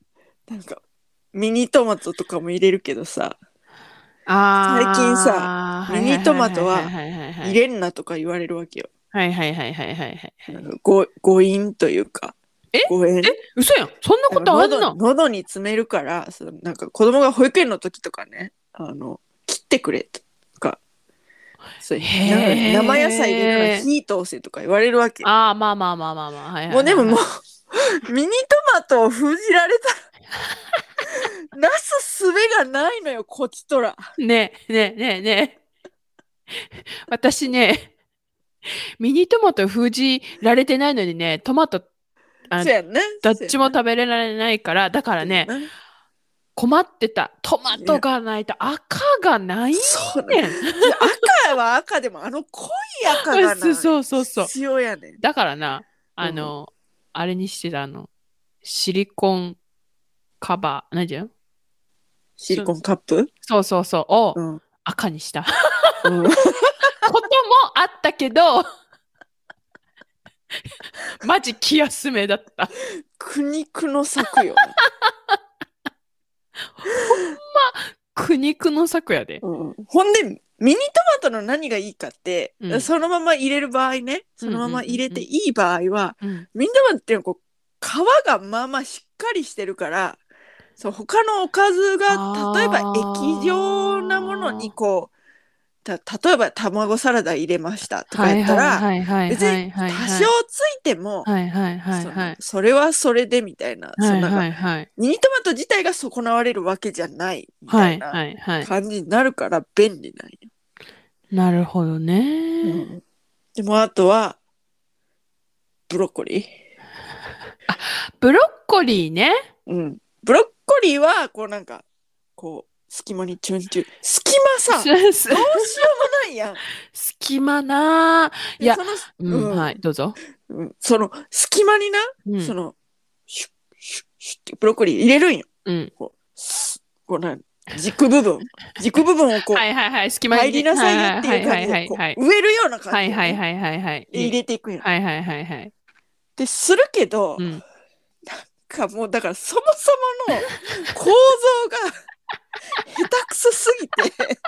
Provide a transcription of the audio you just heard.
なんかミニトマトとかも入れるけどさあ最あ。近さはいはいはいはいミニトマトははいはいは入いれんなとか言われるわけよはいはいはいはいはいはい。なんかご誤飲というかえ誤飲嘘やん。そんなことあん喉の喉に詰めるからそのなんか子供が保育園の時とかねあの切ってくれとかそうへーなんか生野菜入れるから火通せとか言われるわけよああ、まあまあまあまあまあ。はいはいはいもうでももう、 ミニトマトを封じられたら、 なすすべがないのよ、こちとら。ねえねえねえねえ。私ね、ミニトマト封じられてないのにね、トマトあそうやんね。どっちも食べれられないから、だかべらね、。困ってた。トマトがないと赤がないねそうね。ん。赤は赤でも、あの濃い赤がそうな。そうそうそう。塩やねん。だからな、あの、あれにしてたあの、シリコンカバー、何じゃんシリコンカップそうそうそう、をうん。赤にした。うんこともあったけど、マジ気休めだった。苦肉の策よね。苦肉の策やで。 うんほんで、ミニトマトの何がいいかって、うんそのまま入れる場合ね、そのまま入れていい場合は、うん、ミニトマトっていうのはこう皮がまあまあしっかりしてるからそう他のおかずあがー例えば液状なものにこうた例えば卵サラダ入れましたとかやったらはいはいはい別はいにはい多はい少ついてもはいはいはいそのはいそれはそれでみたいなそはのいなんはかいはいミニトマト自体が損なわれるわけじゃないみはたいいなはいはい感じになるから便利なんよ。なるほどね、うんでもあとはブロッコリー。ブロッコリーねうん。ブロッコリーは、こうなんか、こう隙間にチュンチュン隙 間さどうすすしようもないやん隙間なあいやその、ううんん、はい、どうぞ。うんその隙間にな、うん、そのシュッシュッシュッってブロッコリー入れるんようん。スッこうなん軸部分軸部分をこう、はいはいはい、隙間に入りなさいよっていうは感いじはでいこはいう植えるようなは感いじではいはいはいはい。入れていくんよ。はいはいはいはい。ってするけど、うん。かもうだからそもそもの構造が 下手くそすぎて